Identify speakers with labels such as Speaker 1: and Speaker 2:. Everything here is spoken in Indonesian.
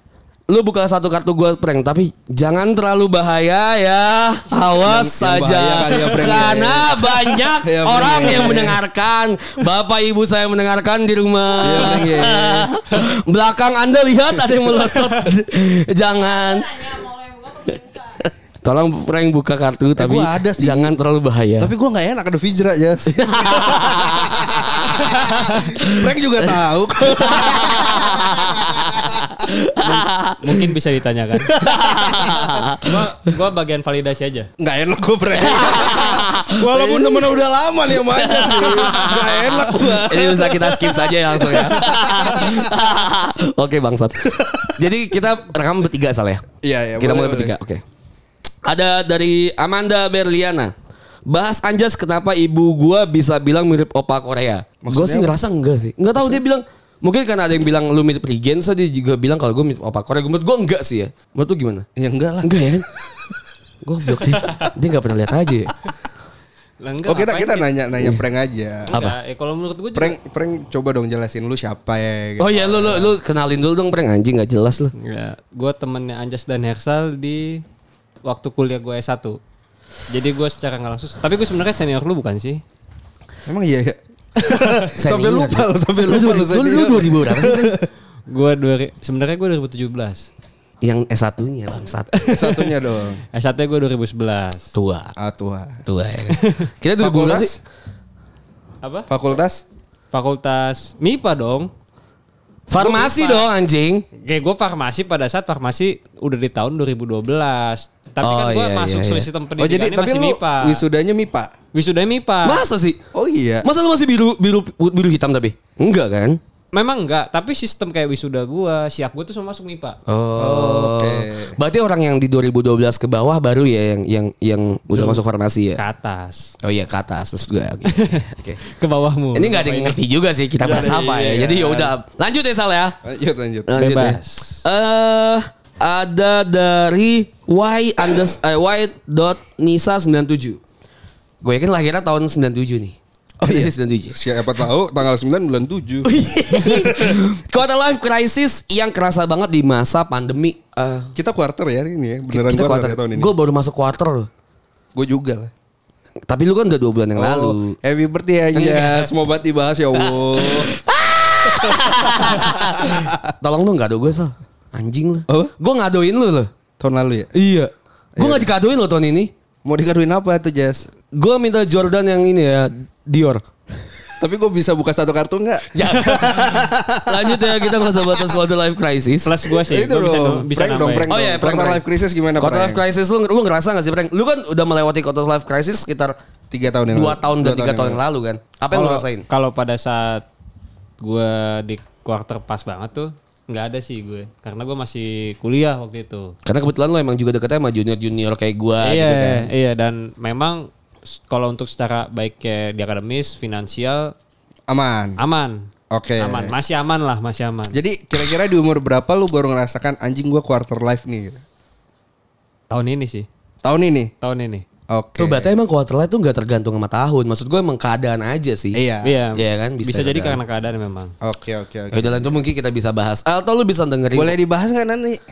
Speaker 1: Lu buka satu kartu gua prank, tapi jangan terlalu bahaya ya. Awas
Speaker 2: Yang- yang
Speaker 1: saja.
Speaker 2: bahaya kali ya, prank ya.
Speaker 1: Karena banyak
Speaker 2: Ya, prank
Speaker 1: orang
Speaker 2: ya.
Speaker 1: yang mendengarkan. Bapak ibu saya mendengarkan di rumah.
Speaker 2: Iya, prank ya.
Speaker 1: Belakang Anda lihat ada yang melotot. jangan. Tolong Frank buka kartu tapi
Speaker 2: Eh, gua ada sih.
Speaker 1: jangan terlalu bahaya.
Speaker 2: Tapi gue nggak enak ada Vijra Jas. Frank juga tahu.
Speaker 3: Mungkin bisa ditanyakan. gua, gua bagian validasi aja.
Speaker 2: Nggak enak gue Frank. Walaupun
Speaker 1: Ini-
Speaker 2: temen udah lama nih sama Anjas sih. Nggak enak gue.
Speaker 1: Ini bisa kita skip saja ya langsung ya. Oke bangsat. Jadi kita rekam bertiga salah ya.
Speaker 2: Iya, iya,
Speaker 1: Kita
Speaker 2: boleh,
Speaker 1: mulai bertiga.
Speaker 2: boleh.
Speaker 1: Oke. Ada dari Amanda Berliana. Bahas Anjas kenapa ibu gua bisa bilang mirip opa Korea. Gue
Speaker 2: Maksudnya
Speaker 1: sih
Speaker 2: apa?
Speaker 1: ngerasa enggak sih. Enggak tahu dia bilang mungkin karena ada yang bilang lu mirip Rigen, so dia juga bilang kalau gue mirip opa Korea. Gua Menurut gue enggak sih ya. Menurut lu gimana?
Speaker 2: Ya enggak lah.
Speaker 1: Enggak ya? Goblok dia. Dia enggak pernah lihat aja. ya.
Speaker 2: Oh kita kita nanya nanya prank
Speaker 1: Iya.
Speaker 2: aja.
Speaker 3: Apa? Ya, kalau menurut gua juga-
Speaker 2: Prank prank coba dong jelasin lu siapa ya. gitu.
Speaker 1: Oh iya lu lu lu kenalin dulu dong prank anjing enggak jelas lu.
Speaker 3: Ya, gue temennya Anjas dan Hersal di waktu kuliah gue S1. Jadi gue secara nggak langsung, tapi gue sebenarnya senior lu bukan sih?
Speaker 2: Emang iya ya. sampai lupa lu sampai lupa lu
Speaker 1: Oh. Lu
Speaker 2: sendiri.
Speaker 1: lu 2000 berapa sih? Prank?
Speaker 3: Gue sebenarnya gue 2017.
Speaker 1: Yang S1-nya bangsat.
Speaker 2: Satunya dong.
Speaker 3: S1 gue 2011.
Speaker 1: Tua.
Speaker 2: Ah Tuhan.
Speaker 1: Tua ya. kan? Kita 2012 sih.
Speaker 2: Fakultas?
Speaker 3: Apa?
Speaker 2: Fakultas?
Speaker 3: Fakultas MIPA dong.
Speaker 1: Farmasi
Speaker 3: Gua lupa.
Speaker 1: dong anjing.
Speaker 3: Kayak gue farmasi pada saat farmasi udah di tahun 2012. Tapi kan
Speaker 1: Oh,
Speaker 3: gue
Speaker 1: iya,
Speaker 3: masuk
Speaker 1: iya, iya.
Speaker 3: sistem
Speaker 2: Oh jadi
Speaker 3: pendidikannya
Speaker 2: tapi
Speaker 3: masih
Speaker 2: lu
Speaker 3: MIPA.
Speaker 2: wisudanya MIPA.
Speaker 3: Wisuda MIPA.
Speaker 1: Masa sih?
Speaker 2: Oh iya.
Speaker 1: Masa lu masih biru biru biru hitam tapi? Enggak kan?
Speaker 3: Memang enggak, tapi sistem kayak wisuda gue, siak gue tuh semua masuk MIPA.
Speaker 1: Oh.
Speaker 2: Oke.
Speaker 1: Berarti orang yang di 2012 ke bawah baru ya yang yang yang udah masuk farmasi ya.
Speaker 3: Ke atas.
Speaker 1: Oh iya ke atas maksud gue. Oke. Oke.
Speaker 3: Ke bawahmu.
Speaker 1: Ini nggak ada yang ngerti juga sih iya. kita bahas apa ya. Jadi ya udah lanjut ya Sal ya.
Speaker 2: Eh, Lanjut lanjut.
Speaker 1: Lanjut
Speaker 3: Bebas.
Speaker 1: ya. Eh Ada dari y unders eh, y dot nisa 97. Gue yakin lahirnya tahun 97 nih. Oh iya 97.
Speaker 2: Siapa tahu tanggal 9 bulan 7.
Speaker 1: Oh, iya. Quarter life crisis yang kerasa banget di masa pandemi. Eh,
Speaker 2: Kita quarter ya hari ini ya. Beneran
Speaker 1: kita
Speaker 2: quarter,
Speaker 1: quarter.
Speaker 2: ya tahun ini.
Speaker 1: Gue baru masuk quarter.
Speaker 2: Gue juga lah.
Speaker 1: Tapi lu kan udah dua bulan yang
Speaker 2: Oh,
Speaker 1: lalu.
Speaker 2: happy birthday aja. Semua banget dibahas ya Allah.
Speaker 1: Tolong dong ngado gue Sal. Anjing lu.
Speaker 2: Apa?
Speaker 1: Gue ngadoin lu loh.
Speaker 2: tahun lalu ya.
Speaker 1: Iya. Gue nggak dikadoin lo tahun ini.
Speaker 2: Mau dikaduin apa tuh Jas?
Speaker 1: Gue minta Jordan yang ini ya Dior.
Speaker 2: Tapi gue bisa buka satu kartu nggak?
Speaker 1: Ya. Lanjut ya kita nggak usah batas quarter life crisis.
Speaker 3: Plus gue sih.
Speaker 2: itu
Speaker 3: gua bisa,
Speaker 2: dong.
Speaker 3: dong, bisa
Speaker 2: prank dong,
Speaker 3: nambahin.
Speaker 2: prank
Speaker 1: Oh
Speaker 2: dong.
Speaker 1: iya, prank,
Speaker 2: Quarter
Speaker 1: prank.
Speaker 2: life crisis gimana
Speaker 1: Quarter life
Speaker 2: prank?
Speaker 1: crisis lu, lu ngerasa gak sih prank? Lu kan udah melewati quarter life crisis sekitar
Speaker 2: Tiga tahun yang
Speaker 1: dua
Speaker 2: lalu.
Speaker 1: tahun dan
Speaker 2: Dua
Speaker 1: tiga tahun yang lalu kan. Apa yang lu
Speaker 3: Kalau-
Speaker 1: rasain?
Speaker 3: Kalau pada saat gue di quarter pas banget tuh nggak ada sih gue karena gue masih kuliah waktu itu.
Speaker 1: Karena kebetulan lo emang juga deketnya sama junior-junior kayak gua
Speaker 3: iya
Speaker 1: gitu kan.
Speaker 3: iya dan memang s- kalau untuk secara baik kayak di akademis finansial
Speaker 2: Aman.
Speaker 1: Hmm.
Speaker 3: aman.
Speaker 2: Oke.
Speaker 3: Aman masih aman lah masih aman.
Speaker 1: Ya.
Speaker 2: Jadi kira-kira di umur berapa lu baru ngerasakan anjing gue quarter life nih? gitu?
Speaker 3: Tahun ini sih
Speaker 2: Tahun ini.
Speaker 3: tahun ini.
Speaker 2: Oke.
Speaker 1: Tuh berarti emang quarter life tuh gak tergantung sama tahun. Maksud gua emang keadaan aja sih.
Speaker 2: Iya.
Speaker 3: Iya
Speaker 1: Iya kan, bisa
Speaker 3: bisa, jadi
Speaker 1: juga.
Speaker 3: karena keadaan memang.
Speaker 2: Oke oke oke.
Speaker 1: Ya udah lanjut mungkin kita bisa bahas. Atau lu bisa dengerin.
Speaker 2: Boleh dibahas nggak nanti